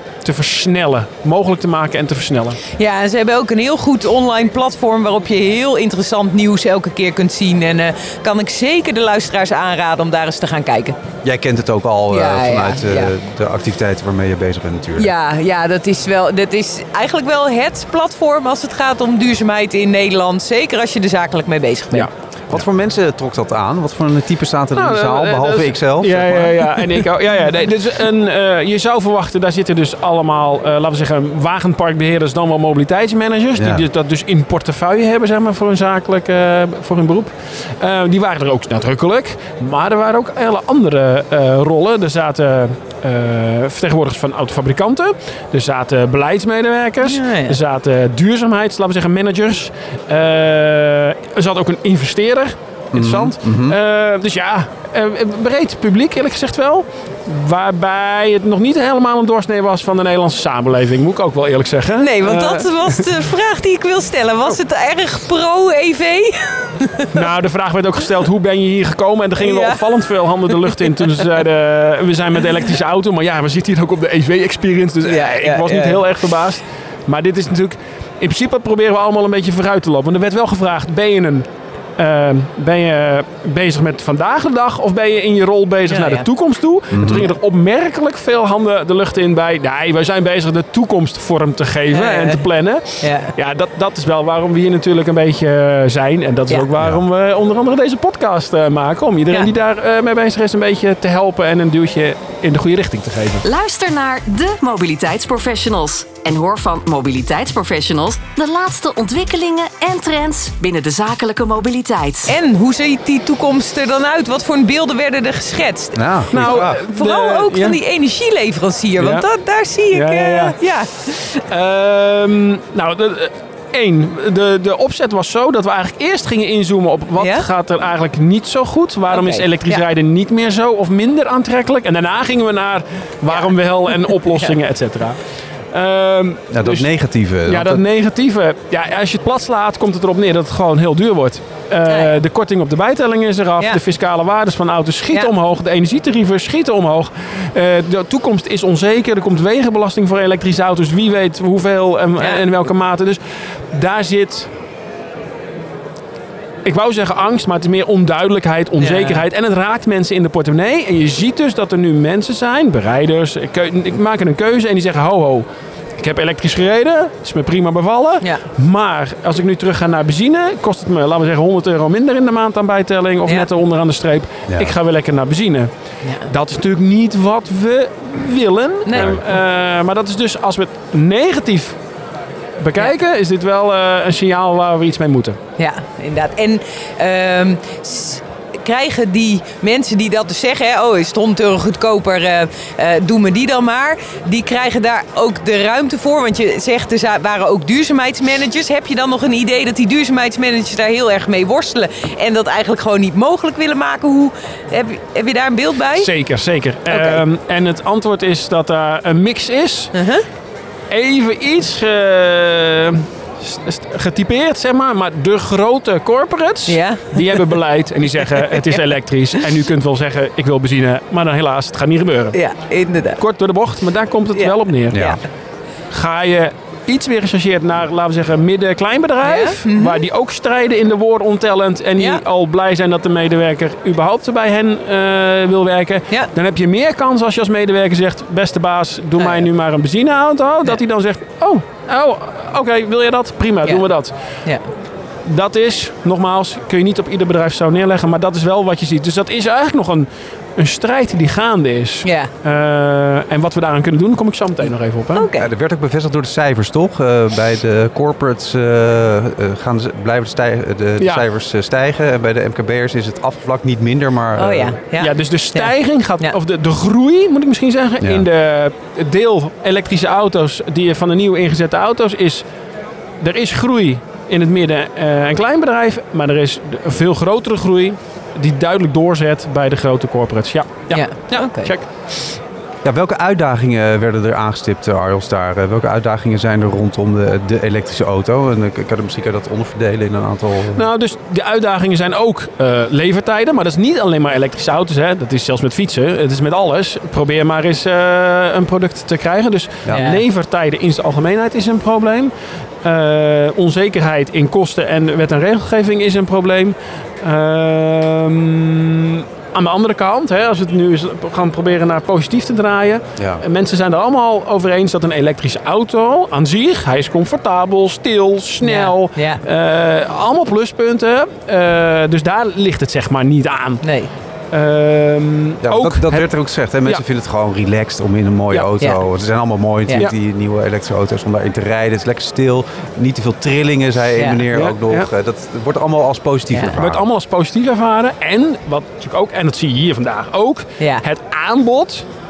te versnellen, mogelijk te maken en te versnellen. Ja, en ze hebben ook een heel goed online platform waarop je heel interessant nieuws elke keer kunt zien. En uh, kan ik zeker de luisteraars aanraden om daar eens te gaan kijken. Jij kent het ook al uh, Ja, ja, vanuit uh, ja. de activiteiten waarmee je bezig bent natuurlijk. Ja, ja dat, is wel, dat is eigenlijk wel het platform als het gaat om duurzaamheid in Nederland. Zeker als je er zakelijk mee bezig bent. Ja. Wat voor mensen trok dat aan? Wat voor een type staat er in Nou, de zaal, eh, behalve dus- ik zelf? Ja, zeg maar? ja, ja. En ik ook. Ja, ja. Nee, dus een, eh, je zou verwachten, daar zitten dus allemaal, eh, laten we zeggen, wagenparkbeheerders, dan wel mobiliteitsmanagers. Ja. Die dat dus in portefeuille hebben, zeg maar, voor hun zakelijk, eh, voor hun beroep. Eh, die waren er ook nadrukkelijk. Maar er waren ook hele andere eh, rollen. Er zaten vertegenwoordigers van autofabrikanten. Er zaten beleidsmedewerkers. Ja, ja. Er zaten duurzaamheids, laten we zeggen, managers. Eh, er zat ook een investeerder. Interessant. Mhm, Eh, dus ja, eh, breed publiek eerlijk gezegd wel. Waarbij het nog niet helemaal een doorsnee was van de Nederlandse samenleving. Moet ik ook wel eerlijk zeggen. Nee, want Eh, dat was de vraag die ik wil stellen. Was het erg pro-EV? Nou, de vraag werd ook gesteld, hoe ben je hier gekomen? En er gingen wel opvallend veel handen de lucht in toen ze zeiden, eh, we zijn met de elektrische auto. Maar ja, we zitten hier ook op de EV-experience. Dus Ja, eh, ja, ik was ja. niet heel erg verbaasd. Maar dit is natuurlijk, in principe proberen we allemaal een beetje vooruit te lopen. Want er werd wel gevraagd, ben je een... eh, ben je bezig met vandaag de dag of ben je in je rol bezig Ja, naar de toekomst toe? En toen gingen er opmerkelijk veel handen de lucht in bij... Nee, wij zijn bezig de toekomst vorm te geven Ja, ja. en te plannen. Ja. Ja, dat, dat is wel waarom we hier natuurlijk een beetje eh, zijn. En dat is Ja. ook waarom we onder andere deze podcast eh, maken. Om iedereen Ja. die daar eh, mee bezig is een beetje te helpen en een duwtje in de goede richting te geven. Luister naar de Mobiliteitsprofessionals. En hoor van mobiliteitsprofessionals de laatste ontwikkelingen en trends binnen de zakelijke mobiliteit. En hoe ziet die toekomst er dan uit? Wat voor beelden werden er geschetst? Nou, Nou, eh, Vooral de- ook ja. van die energieleverancier, want Ja. dat, daar zie ik... Ja, ja, eh. Ehm, nou, de- één, de, de opzet was zo dat we eigenlijk eerst gingen inzoomen op wat Ja? gaat er eigenlijk niet zo goed. Waarom is elektrisch ja. rijden niet meer zo of minder aantrekkelijk? En daarna gingen we naar waarom wel en oplossingen, et cetera. Ehm, Nou, dat dus- negatieve. ja, dat negatieve. Ja, als je het plat slaat, komt het erop neer dat het gewoon heel duur wordt. Eh. De korting op de bijtelling is eraf. Ja. De fiscale waardes van auto's schieten Ja. omhoog. De energietarieven schieten omhoog. Eh, de toekomst is onzeker. Er komt wegenbelasting voor elektrische auto's. Wie weet hoeveel en, Ja. en in welke mate. Dus daar zit... Ik wou zeggen angst, maar het is meer onduidelijkheid, onzekerheid. En het raakt mensen in de portemonnee. En je ziet dus dat er nu mensen zijn, bereiders, ik maak een keuze en die zeggen: ho, ho. Ik heb elektrisch gereden, is me prima bevallen. Ja. Maar als ik nu terug ga naar benzine, kost het me, laten we zeggen, 100 euro minder in de maand aan bijtelling. Of Ja. net eronder aan de streep. Ja. Ik ga weer lekker naar benzine. Ja. Dat is natuurlijk niet wat we willen. Nee. En, eh, maar dat is dus, als we het negatief bekijken, is dit wel eh, een signaal waar we iets mee moeten. Ja, inderdaad. En ehm, krijgen die mensen die dat dus zeggen, hè, oh is het 100 euro goedkoper, eh eh, doen we die dan maar. Die krijgen daar ook de ruimte voor. Want je zegt, er waren ook duurzaamheidsmanagers. Heb je dan nog een idee dat die duurzaamheidsmanagers daar heel erg mee worstelen en dat eigenlijk gewoon niet mogelijk willen maken? Hoe, heb, je- heb je daar een beeld bij? Zeker, zeker. Ehm, en het antwoord is dat daar een mix is. Uh-huh. Even iets eh, getypeerd, zeg maar. Maar de grote corporates, Ja. die hebben beleid en die zeggen het is elektrisch. En u kunt wel zeggen ik wil benzine, maar dan helaas, het gaat niet gebeuren. Ja, inderdaad. Kort door de bocht, maar daar komt het Ja. wel op neer. Ja. Ga je iets meer gechargeerd naar, laten we zeggen, midden-kleinbedrijf. Ja, mhm. Waar die ook strijden in de on talent. En die Ja. al blij zijn dat de medewerker überhaupt bij hen eh, wil werken. Ja. Dan heb je meer kans als je als medewerker zegt, beste baas, doe Ja, mij nu maar een benzineauto. Dat hij dan zegt, oh, oh oké, wil je dat? Prima, doen we dat. Ja. Dat is, nogmaals, kun je niet op ieder bedrijf zo neerleggen. Maar dat is wel wat je ziet. Dus dat is eigenlijk nog een, een strijd die gaande is. Ja. Eh, en wat we daaraan kunnen doen, daar kom ik zo meteen nog even op. Hè? Oké. Ja, dat werd ook bevestigd door de cijfers, toch? Eh, bij de corporates eh, gaan ze, blijven de, stij- de, de Ja. cijfers stijgen. En bij de MKB'ers is het afgevlakt niet minder, maar... Oh eh, ja. ja. Ja, dus de stijging gaat, Ja. of de, de groei moet ik misschien zeggen, Ja. in de het deel elektrische auto's die van de nieuw ingezette auto's is, er is groei in het midden- eh, en kleinbedrijf, maar er is een veel grotere groei die duidelijk doorzet bij de grote corporates. Ja, ja, Ja. ja, Oké. check. Ja, welke uitdagingen werden er aangestipt, uh, Arjels, daar? Eh, welke uitdagingen zijn er rondom de, de elektrische auto? En ik, kan het misschien dat onderverdelen in een aantal... Nou, dus de uitdagingen zijn ook eh, levertijden. Maar dat is niet alleen maar elektrische auto's. Hè. Dat is zelfs met fietsen. Het is met alles. Probeer maar eens eh, een product te krijgen. Dus. Ja. levertijden in zijn algemeenheid is een probleem. Eh, onzekerheid in kosten en wet en regelgeving is een probleem. Ehm, aan de andere kant, hè, als we het nu eens gaan proberen naar positief te draaien. Ja. En Mensen zijn er allemaal over eens dat een elektrische auto aan zich, hij is comfortabel, stil, snel. Ja. eh, allemaal pluspunten. Eh, dus daar ligt het zeg maar niet aan. Nee. Ehm, Ja, ook dat, dat het- werd er ook gezegd. Hè? Mensen Ja. vinden het gewoon relaxed om in een mooie Ja. auto. Ja. Ze zijn allemaal mooi natuurlijk, Ja. die nieuwe elektrische auto's, om daarin te rijden. Het is lekker stil. Niet te veel trillingen, zei Ja. een meneer Ja, ook nog. ja. Eh, Dat wordt allemaal als positief Ja. ervaren. wordt allemaal als positief ervaren. En wat natuurlijk ook, en dat zie je hier vandaag ook, Ja. het aanbod